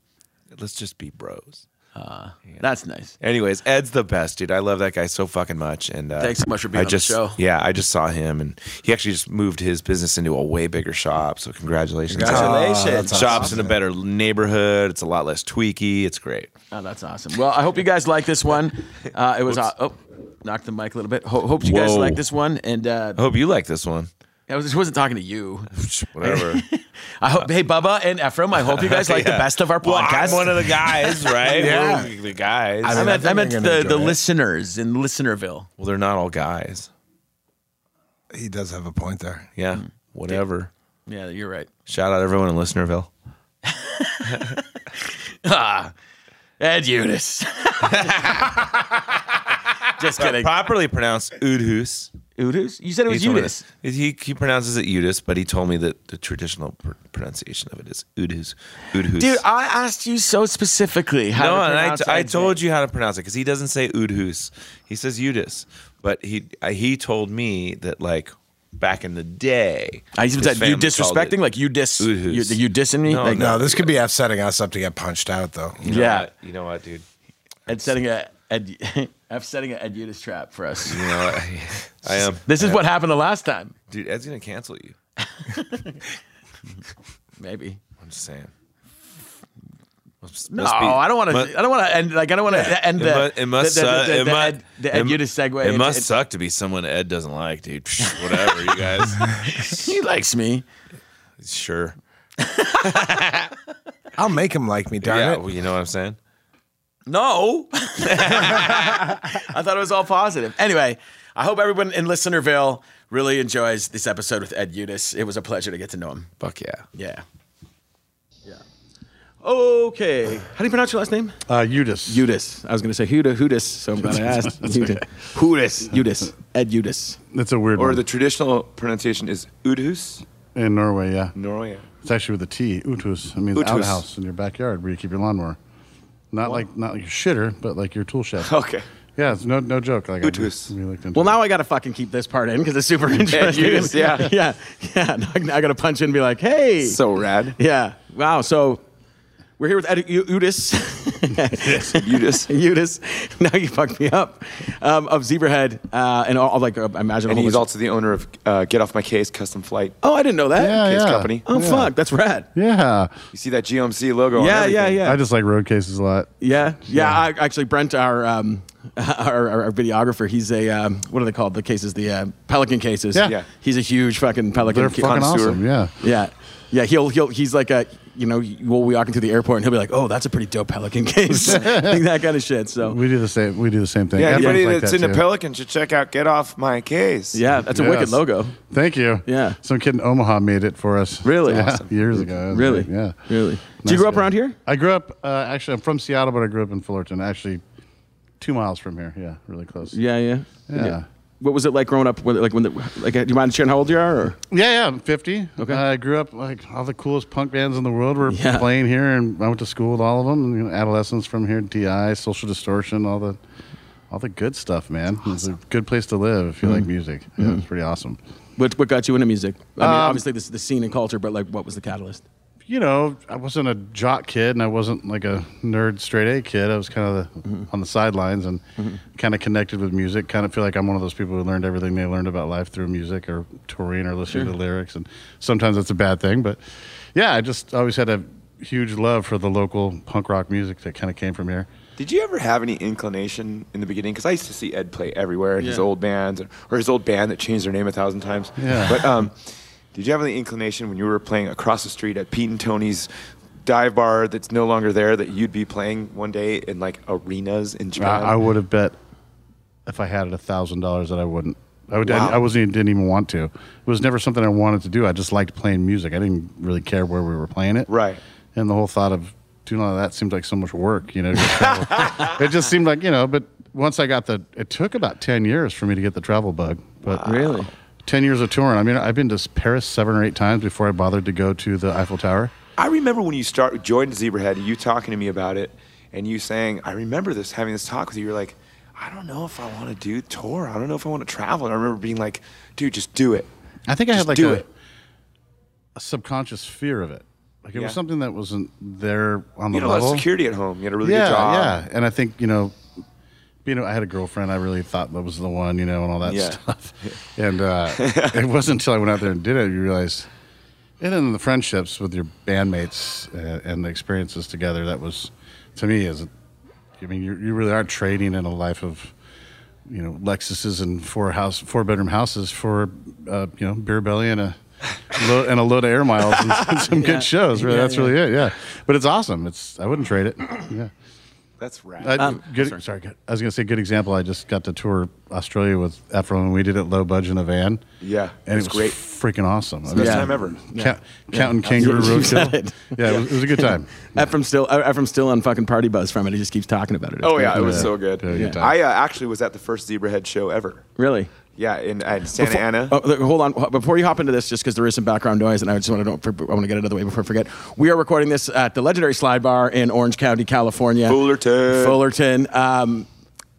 Let's just be bros. That's nice. Anyways, Ed's the best, dude. I love that guy so fucking much. And uh, Thanks so much for being I on the just, show. Yeah, I just saw him, and he actually just moved his business into a way bigger shop. So congratulations, Congratulations. Oh, that's Shop's awesome. in a better neighborhood. It's a lot less tweaky. It's great. Oh, that's awesome. Well, I hope you guys like this one. Uh, it was uh, oh, knocked the mic a little bit. Ho- hope you guys Whoa. like this one. And uh, I hope you like this one. I was, wasn't talking to you. Whatever. I hope. Hey, Bubba and Ephraim, I hope you guys like Yeah. the best of our Well, I'm podcast. one of the guys, right? Yeah. We're the guys. I I mean, meant, think I meant you're gonna the, the enjoy it. listeners in Listenerville. well, they're not all guys. He does have a point there. Yeah. Hmm. Whatever. Yeah, you're right. Shout out everyone in Listenerville. Ed Eunice. Just kidding. Properly pronounced Udhus. Udus? You said it was He told me Udus. that- He, he pronounces it Udis, but he told me that the traditional pr- pronunciation of it is Udhus. Udhus. Dude, I asked you so specifically how no, to and I, pronounce t- I Ed's told name. you how to pronounce it because he doesn't say Udhus. He says Udis. But he I- he told me that, like, back in the day. I used to his say, you family called it disrespecting? Like, you dis, you, Udus. you dissing me? No, like, No, this could be F setting us up to get punched out, though. You know Yeah. what? You know what, dude? Ed setting a Ed, F setting a Ed Udis trap for us. You know what? I am. This is what happened the last time. Dude, Ed's going to cancel you. Maybe. I'm just saying. Must- No, must be- I don't want to. mu- I don't want to end. Like I don't want to end It the. mu- it must the, the, suck. the- It the mu- Ed, the Ed it- Udis segue. It must into- suck to be someone Ed doesn't like, dude. Psh, Whatever, you guys. He likes me. Sure. I'll make him like me, darn yeah, it. well, you know what I'm saying? No. I thought it was all positive. Anyway, I hope everyone in Listenerville really enjoys this episode with Ed Udis. It was a pleasure to get to know him. Fuck yeah. Yeah. Yeah. Okay. How do you pronounce your last name? Uh, Eudes. Eudis. I was going to say Huda Hudis, so I'm glad I asked. Hudis. Eudis. Ed Eudis. That's a weird Or one. the traditional pronunciation is Udhus, in Norway, yeah. Norway. It's actually with a T. Utus. It means Utus. outhouse in your backyard where you keep your lawnmower. Not like not like your shitter, but like your tool shed. Okay. Yeah, it's no no joke. Like I Utus. really looked into Well, it. now I got to fucking keep this part in because it's super interesting. Eudis, yeah. yeah. Yeah. Now I- now I got to punch in and be like, hey. So rad. yeah. Wow. So we're here with Ed Eudis. Udhus. Eudis. Now you fucked me up. Um, of Zebrahead uh, and all, all, like, uh, I imagine. a And whole he's bunch- also the owner of uh, Get Off My Case Custom Flight. Oh, I didn't know that. yeah, Case yeah. Company. Oh, yeah. fuck. That's rad. Yeah. You see that GMC logo on Yeah, yeah, everything. yeah. I just like road cases a lot. Yeah, yeah. I, actually, Brent, our, um, our our- our videographer, he's a um, what are they called? The cases, the uh, pelican cases. Yeah. Yeah. he's a huge fucking pelican They're ca- fucking connoisseur. awesome. Yeah. Yeah, yeah. He'll he'll he's like a you know we'll be walking through the airport and he'll be like, oh, that's a pretty dope pelican case, like that kind of shit. So We do the same. We do the same thing. Yeah, Everyone's anybody like that's that, into too. Pelican should check out Get Off My Case. yeah, that's a Yes. wicked logo. Thank you. Yeah. Some kid in Omaha made it for us. Really? Yeah, Awesome. Years ago. It was Really, great. Yeah. really. Do you Nice grow up guy. around here? I grew up. Uh, actually, I'm from Seattle, but I grew up in Fullerton. Actually, two miles from here. Yeah, really close. Yeah, yeah, Yeah. What was it like growing up? When, like when, the, like, do you mind sharing how old you are? Or? Yeah, yeah, I'm 50. Okay. Uh, I grew up like all the coolest punk bands in the world were Yeah. playing here, and I went to school with all of them. You know, adolescence from here, DI, Social Distortion, all the, all the good stuff, man. It's a good place to live if you Mm. like music. Yeah, it's pretty awesome. What what got you into music? I mean, Um, obviously this the scene and culture, but like, what was the catalyst? You know, I wasn't a jock kid, and I wasn't like a nerd straight A kid. I was kind of the, on the sidelines and kind of connected with music. Kind of feel like I'm one of those people who learned everything they learned about life through music or touring or listening to lyrics. And sometimes that's a bad thing, but yeah, I just always had a huge love for the local punk rock music that kind of came from here. Did you ever have any inclination in the beginning? Because I used to see Ed play everywhere in his Yeah. old bands, or, or his old band that changed their name a thousand times. Yeah. But um, did you have any inclination when you were playing across the street at Pete and Tony's dive bar that's no longer there that you'd be playing one day in like arenas in Japan? I, I would have bet if I had it a thousand dollars that I wouldn't. I would. Wow. I, I wasn't. even- Didn't even want to. It was never something I wanted to do. I just liked playing music. I didn't really care where we were playing it. Right. And the whole thought of doing all that seemed like so much work. You know. to travel. it just seemed like you know. But once I got the, it took about ten years for me to get the travel bug. But Really? 10 years of touring. I mean, I've been to Paris seven or eight times before I bothered to go to the Eiffel Tower. I remember when you start joined Zebrahead, you talking to me about it, and you saying, "I remember this having this talk with you." You're like, "I don't know if I want to do tour. I don't know if I want to travel." And I remember being like, "Dude, just do it." I think I Just had like do a, it. a subconscious fear of it. Like it Yeah. was something that wasn't there on the You had a lot level. of security at home. You had a really yeah, good job. yeah. And I think you know, you know, I had a girlfriend. I really thought that was the one, you know, and all that Yeah. stuff. And uh, it wasn't until I went out there and did it you realize. And then the friendships with your bandmates uh, and the experiences together. That was, to me, is, I mean, you you really are trading in a life of. You know, Lexuses and four house, four bedroom houses for, uh, you know, beer belly and a, lo- and a load of air miles and some Yeah. good shows. Really, Yeah, that's yeah. really it. Yeah, but it's awesome. It's I wouldn't trade it. Yeah. That's rad. I, Um, good, sorry. good- I was going to say good example. I just got to tour Australia with Ephraim, and we did it low budget in a van. Yeah, and it's it was great. freaking awesome. I Best mean, time ever. Count, Counting kangaroo You said roadkill. it. Yeah, it was, it was a good time. Ephraim's still E-, Ephraim's still on fucking party buzz from it. He just keeps talking about it. It's Oh yeah, great. it was Yeah. so good. Yeah, good time. I uh, actually was at the first Zebrahead show ever. really. Yeah, in at Santa Befo- Ana. Oh, look, hold on. Before you hop into this, just because there is some background noise, and I just want to don't, I want to get it out of the way before I forget. We are recording this at the legendary Slide Bar in Orange County, California. Fullerton. Fullerton. Um,